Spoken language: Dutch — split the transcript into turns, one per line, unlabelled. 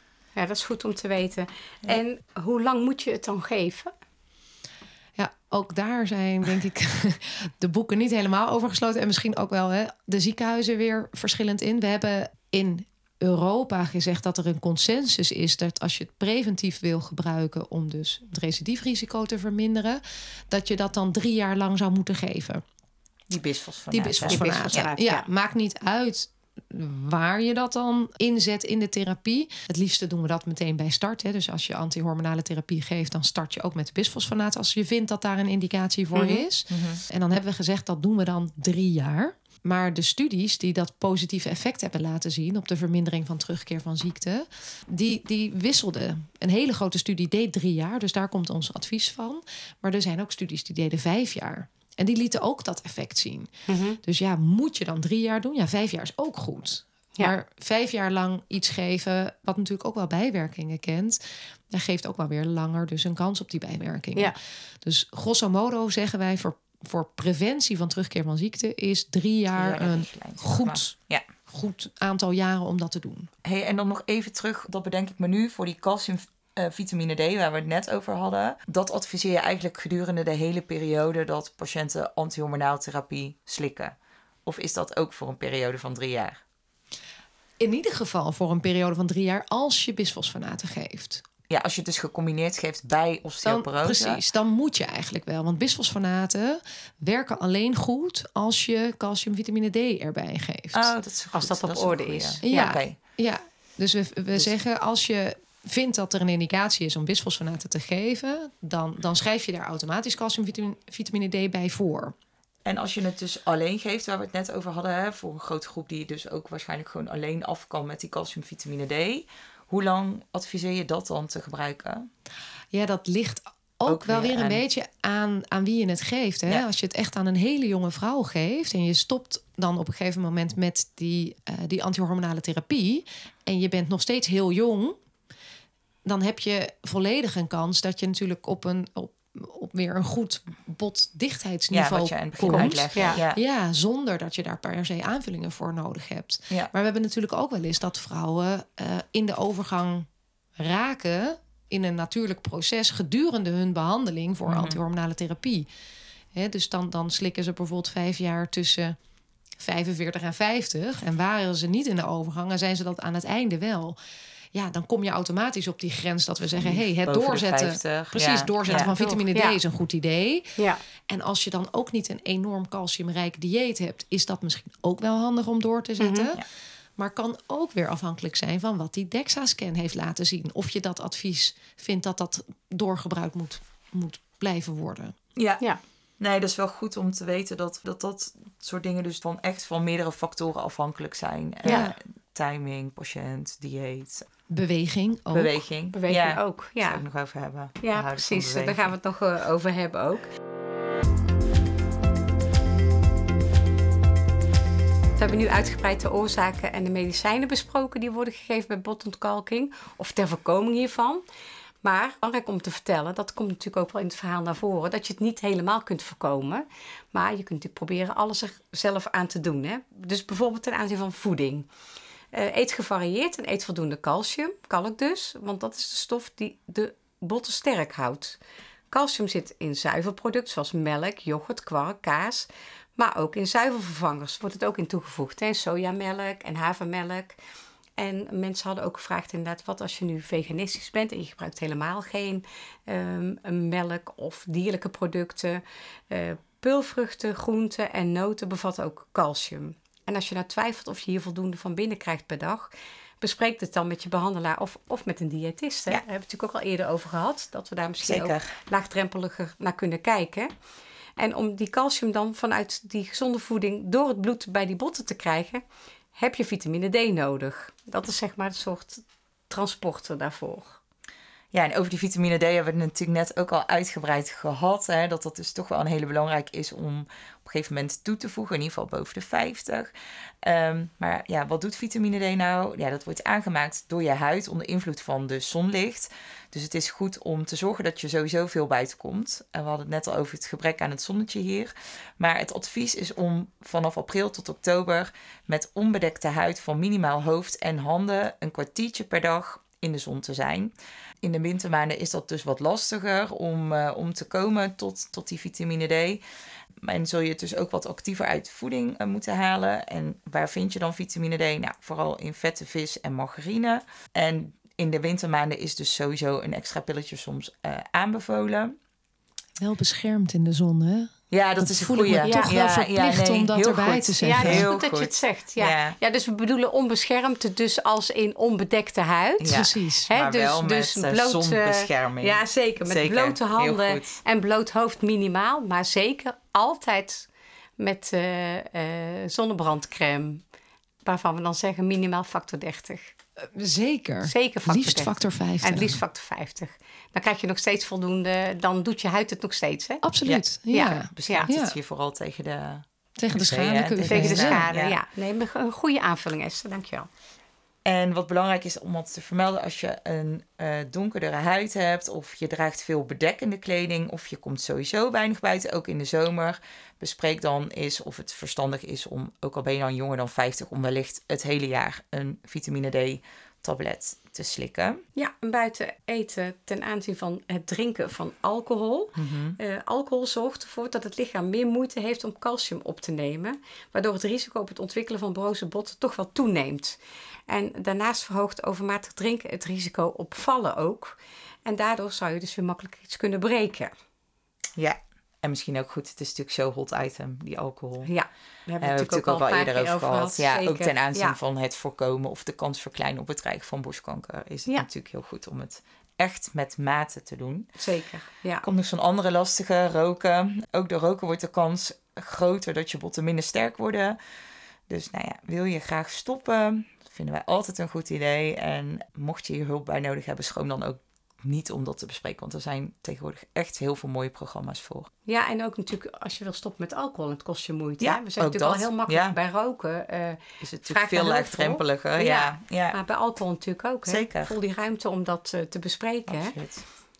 ja, dat is goed om te weten. En hoe lang moet je het dan geven?
Ja, ook daar zijn denk ik de boeken niet helemaal over gesloten. En misschien ook wel hè, de ziekenhuizen weer verschillend in. We hebben in Europa gezegd dat er een consensus is dat als je het preventief wil gebruiken om dus het recidiefrisico te verminderen, dat je dat dan drie jaar lang zou moeten geven.
Die bisfosfonaat.
Die bisfosfonaat. ja,
ja.
maakt niet uit waar je dat dan inzet in de therapie. Het liefste doen we dat meteen bij start. Hè. Dus als je antihormonale therapie geeft, dan start je ook met de bisfosfonaat als je vindt dat daar een indicatie voor
Mhm.
is. En dan hebben we gezegd dat doen we dan drie jaar. Maar de studies die dat positieve effect hebben laten zien op de vermindering van terugkeer van ziekte, die, die wisselden. Een hele grote studie deed drie jaar, dus daar komt ons advies van. Maar er zijn ook studies die deden vijf jaar. En die lieten ook dat effect zien. Dus ja, moet je dan drie jaar doen? Ja, vijf jaar is ook goed.
Ja.
Maar vijf jaar lang iets geven, wat natuurlijk ook wel bijwerkingen kent, dat geeft ook wel weer langer dus een kans op die bijwerkingen.
Ja.
Dus grosso modo zeggen wij voor, voor preventie van terugkeer van ziekte is drie jaar
Drie jaar de
een goed,
Ja.
goed aantal jaren om dat te doen.
Hey, en dan nog even terug, dat bedenk ik me nu voor die calcium eh, vitamine D, waar we het net over hadden. Dat adviseer je eigenlijk gedurende de hele periode dat patiënten antihormonaal therapie slikken. Of is dat ook voor een periode van drie jaar?
In ieder geval voor een periode van drie jaar als je bisfosfonaten geeft.
Ja, als je het dus gecombineerd geeft bij
Dan,
osteoporose.
precies, dan moet je eigenlijk wel. Want bisfosfonaten werken alleen goed als je calciumvitamine D erbij geeft.
Oh, dat is
Als
goed.
dat op
is
orde is.
Ja.
Oké.
Ja, dus we, we
Dus-
zeggen als je vindt dat er een indicatie is om bisfosfonaten te geven, dan, dan schrijf je daar automatisch calciumvitamine vitamine D bij voor.
En als je het dus alleen geeft, waar we het net over hadden, hè, voor een grote groep die dus ook waarschijnlijk gewoon alleen af kan met die calciumvitamine D, hoe lang adviseer je dat dan te gebruiken?
Ja, dat ligt ook,
Ook
wel
weer
weer een beetje aan, aan wie je het geeft. Hè?
Ja.
Als je het echt aan een hele jonge vrouw geeft en je stopt dan op een gegeven moment met die, eh, die antihormonale therapie en je bent nog steeds heel jong, dan heb je volledig een kans dat je natuurlijk op een op, op weer een goed
Ja,
botdichtheidsniveau
wat je aan het begin
komt.
Ja.
Ja.
Ja, zonder dat je daar per se aanvullingen voor nodig hebt.
Ja.
Maar we hebben natuurlijk ook wel eens dat vrouwen eh, in de overgang raken in een natuurlijk proces gedurende hun behandeling voor
Mhm.
antihormonale therapie. Hè, dus dan, dan slikken ze bijvoorbeeld vijf jaar tussen 45 en 50 en waren ze niet in de overgang en zijn ze dat aan het einde wel. Ja, dan kom je automatisch op die grens dat we zeggen: hey, het
Boven
doorzetten.
50,
Precies,
ja.
doorzetten
Ja.
van vitamine D
Ja.
is een goed idee.
Ja,
En als je dan ook niet een enorm calciumrijk dieet hebt, is dat misschien ook wel handig om door te zetten.
Mhm. Ja.
Maar kan ook weer afhankelijk zijn van wat die DEXA-scan heeft laten zien. Of je dat advies vindt dat dat doorgebruikt moet, moet blijven worden.
Ja.
ja.
Nee, dat is wel goed om te weten dat dat, dat soort dingen dus van echt van meerdere factoren afhankelijk zijn. Eh,
Ja.
Timing, patiënt, dieet,
Beweging ook.
beweging.
beweging
ja.
ook.
Daar
Ja,
zou ik nog over hebben. We
ja precies. Daar gaan we het nog eh, over hebben ook. We hebben nu uitgebreid de oorzaken en de medicijnen besproken die worden gegeven bij botontkalking of ter voorkoming hiervan. Maar belangrijk om te vertellen, dat komt natuurlijk ook wel in het verhaal naar voren, dat je het niet helemaal kunt voorkomen. Maar je kunt natuurlijk proberen alles er zelf aan te doen. Hè? Dus bijvoorbeeld ten aanzien van voeding. Eh, eet gevarieerd en eet voldoende calcium, kalk dus, want dat is de stof die de botten sterk houdt. Calcium zit in zuivelproducten zoals melk, yoghurt, kwark, kaas, maar ook in zuivelvervangers wordt het ook in toegevoegd. Hè? Sojamelk en havermelk. En mensen hadden ook gevraagd inderdaad, wat als je nu veganistisch bent en je gebruikt helemaal geen ehm, melk of dierlijke producten. Eh, pulvruchten, groenten en noten bevatten ook calcium. En als je nou twijfelt of je hier voldoende van binnen krijgt per dag, bespreek het dan met je behandelaar of, of met een diëtist. Hè?
Ja.
Daar hebben we het natuurlijk ook al eerder over gehad, dat we daar misschien ook laagdrempeliger naar kunnen kijken. En om die calcium dan vanuit die gezonde voeding door het bloed bij die botten te krijgen, heb je vitamine D nodig. Dat is zeg maar een soort transporter daarvoor.
Ja, en over die vitamine D hebben we het natuurlijk net ook al uitgebreid gehad. Hè, dat dat dus toch wel een hele belangrijk is om op een gegeven moment toe te voegen. In ieder geval boven de 50. Ehm, maar ja, wat doet vitamine D nou? Ja, dat wordt aangemaakt door je huid onder invloed van de zonlicht. Dus het is goed om te zorgen dat je sowieso veel buiten komt. En we hadden het net al over het gebrek aan het zonnetje hier. Maar het advies is om vanaf april tot oktober met onbedekte huid van minimaal hoofd en handen een kwartiertje per dag in de zon te zijn. In de wintermaanden is dat dus wat lastiger om, uh, om te komen tot, tot die vitamine D. En zul je het dus ook wat actiever uit voeding uh, moeten halen. En waar vind je dan vitamine D? Nou, vooral in vette vis en margarine. En in de wintermaanden is dus sowieso een extra pilletje soms uh, aanbevolen.
Wel beschermd in de zon, hè?
Ja, dat, is een goede.
Ja, toch wel verplicht
nee,
om dat erbij
goed.
te zeggen.
Ja, het is
Heel
goed dat je het zegt. Ja.
Ja.
Ja. dus we bedoelen onbeschermd, dus als in onbedekte huid.
Ja.
Precies.
Hè,
maar
dus,
wel
dus
met eh,
bloot,
zonbescherming.
Ja, zeker. Met
Zeker,
blote handen en bloot hoofd minimaal. Maar zeker altijd met eh, eh, zonnebrandcrème. Waarvan we dan zeggen minimaal factor 30.
Zeker.
Zeker factor
Liefst
30.
factor 50.
En het liefst factor 50. Dan krijg je nog steeds voldoende. Dan doet je huid het nog steeds. Hè?
Absoluut. Ja.
Ja.
Beschermt
Ja.
het je vooral tegen de...
Tegen de schade.
Tegen
de schade.
Ja.
Ja. Nee, een goede aanvulling, Esther. Dankjewel.
En wat belangrijk is om wat te vermelden als je een eh, donkerdere huid hebt of je draagt veel bedekkende kleding of je komt sowieso weinig buiten, ook in de zomer, bespreek dan eens of het verstandig is om, ook al ben je dan jonger dan 50, om wellicht het hele jaar een vitamine D tablet te slikken.
Ja, en buiten eten ten aanzien van het drinken van alcohol. Eh, alcohol zorgt ervoor dat het lichaam meer moeite heeft om calcium op te nemen, waardoor het risico op het ontwikkelen van broze botten toch wel toeneemt. En daarnaast verhoogt overmatig drinken het risico op vallen ook. En daardoor zou je dus weer makkelijk iets kunnen breken.
Ja, en misschien ook goed, het is natuurlijk zo hot item, die alcohol.
Ja, daar
Daar
hebben
we het natuurlijk ook al
paar
eerder over gehad. Ja, ook ten aanzien
Ja.
van het voorkomen of de kans verkleinen op het krijgen van borstkanker is het
Ja.
natuurlijk heel goed om het echt met mate te doen.
Zeker, ja.
Komt nog zo'n andere lastige, roken. Ook door roken wordt de kans groter dat je botten minder sterk worden. Dus nou ja, wil je graag stoppen? Vinden wij altijd een goed idee. En mocht je hier hulp bij nodig hebben, schroom dan ook niet om dat te bespreken. Want er zijn tegenwoordig echt heel veel mooie programma's voor.
Ja, en ook natuurlijk als je wil stoppen met alcohol, het kost je moeite.
Ja,
hè? We zijn
ook
natuurlijk
dat.
al heel makkelijk
Ja.
bij roken. eh,
Is het natuurlijk veel laagdrempeliger.
veel.
Ja, ja,
Maar bij alcohol natuurlijk ook. Hè?
Zeker.
Voel die ruimte om dat eh, te bespreken. Hè?